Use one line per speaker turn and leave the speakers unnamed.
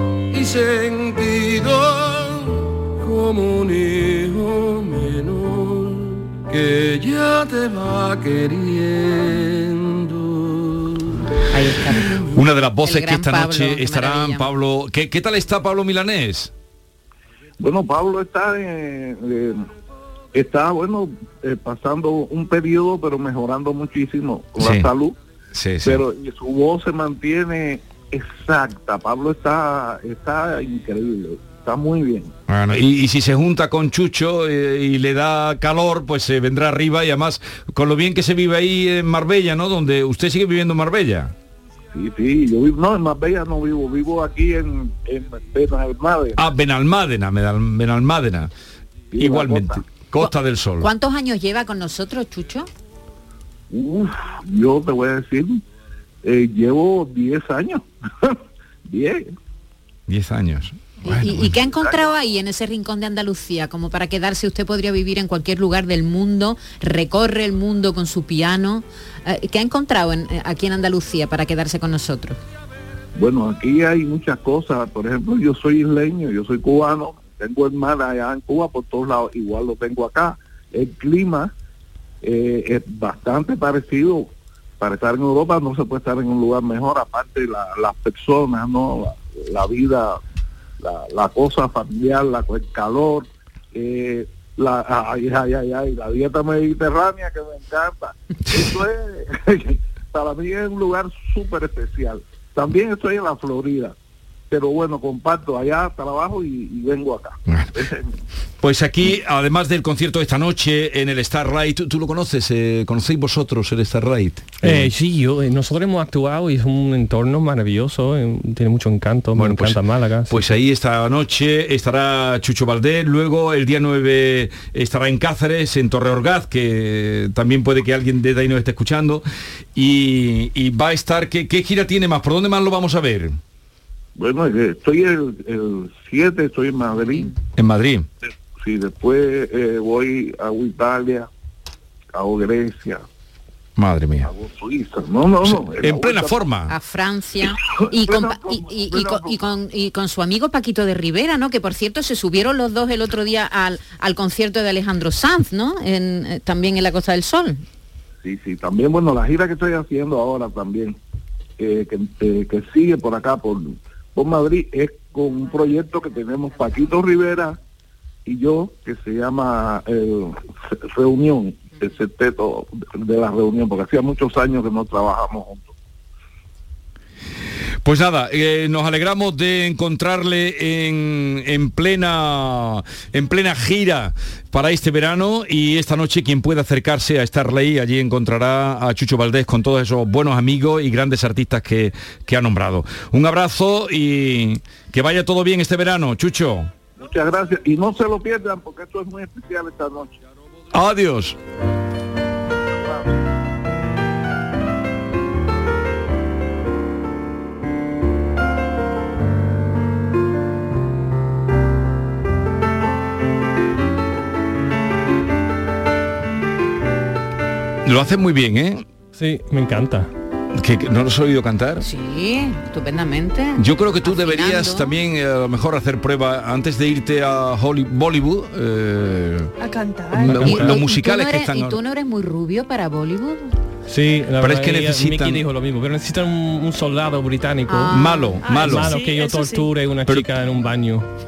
y sentido como un hijo menor. que ya te va queriendo.
Ahí está.
Una de las voces que esta
Pablo,
noche
qué
estarán. Pablo. ¿Qué, qué tal está Pablo Milanés?
Bueno, Pablo está, eh, eh, está bueno, eh, pasando un periodo, pero mejorando muchísimo con
Sí.
la salud.
Sí, sí.
Pero su voz se mantiene exacta. Pablo está, está increíble, está muy bien.
Bueno, y, y si se junta con Chucho eh, y le da calor, pues se vendrá arriba y además con lo bien que se vive ahí en Marbella, ¿no? Donde usted sigue viviendo en Marbella.
Sí, sí, yo vivo, no, en Marbella no vivo, vivo aquí en, en Benalmádena.
Ah, Benalmádena, Benal- Benalmádena.
Sí,
Igualmente. Costa. del Sol.
¿Cuántos años lleva con nosotros, Chucho?
Uf, yo te voy a decir, eh, llevo 10 años. 10.
Diez años.
¿Y- ¿Y, y qué ha encontrado ahí en ese rincón de Andalucía? Como para quedarse, usted podría vivir en cualquier lugar del mundo, recorre el mundo con su piano. Eh, ¿Qué ha encontrado en- eh, aquí en Andalucía para quedarse con nosotros?
Bueno, aquí hay muchas cosas. Por ejemplo, yo soy isleño, yo soy cubano, tengo hermanas allá en Cuba por todos lados, igual lo tengo acá. El clima eh, es bastante parecido. Para estar en Europa no se puede estar en un lugar mejor, aparte la- las personas, no, la, la vida, la, la cosa familiar, la, el calor, eh, la, ay, ay, ay, la dieta mediterránea que me encanta. Eso es, para mí es un lugar súper especial. También estoy en la Florida, pero bueno, comparto allá trabajo y, y vengo acá.
Pues aquí, además del concierto de esta noche en el Starlight, ¿tú, tú lo conoces? Eh, ¿Conocéis vosotros el Starlight?
Eh, sí, yo, eh, nosotros hemos actuado y es un entorno maravilloso, eh, tiene mucho encanto, me
pues-
encanta Málaga. sí.
Pues ahí esta noche estará Chucho Valdés, luego el día 9 estará en Cáceres, en Torre Orgaz, que también puede que alguien desde ahí nos esté escuchando, y, y va a estar, ¿qué, ¿qué gira tiene más? ¿Por dónde más lo vamos a ver?
Bueno, eh, estoy el, el 7, estoy en Madrid.
En Madrid.
Sí, después eh, voy a Italia, hago Grecia,
Madre mía.
hago Suiza. No, no, no.
En plena forma.
A Francia y con, pa- y, y- y con, y con- y con su amigo Paquito de Rivera, ¿no? Que por cierto se subieron los dos el otro día al, al concierto de Alejandro Sanz, ¿no? En, eh, también en la Costa del Sol.
Sí, sí, también, bueno, la gira que estoy haciendo ahora también, eh, que, que sigue por acá, por, por Madrid, es con un proyecto que tenemos Paquito Rivera y yo, que se llama eh, Re- Reunión, el septeto de la reunión, porque hacía muchos años que no trabajamos juntos.
Pues nada, eh, nos alegramos de encontrarle en, en plena en plena gira para este verano y esta noche quien pueda acercarse a Starley allí encontrará a Chucho Valdés con todos esos buenos amigos y grandes artistas que, que ha nombrado. Un abrazo y que vaya todo bien este verano, Chucho.
Muchas gracias y no se lo pierdan porque esto es muy especial esta noche.
Adiós. Lo hace muy bien, ¿eh?
Sí, me encanta.
¿Que, que no lo has oído cantar?
Sí, estupendamente.
Yo creo que tú deberías también eh, a lo mejor hacer prueba antes de irte a Holly- Bollywood. eh,
A cantar.
lo-
¿Y-
los
y-
musicales que están
¿Y tú no eres muy rubio para Bollywood?
Sí, la
Pero es
verdad,
que
ella-
necesitan-
Mickey dijo lo mismo, pero necesitan un, un soldado británico.
Ah.
Malo,
Ah,
malo.
eso
Malo
sí,
que yo
sí.
torture una chica en un baño.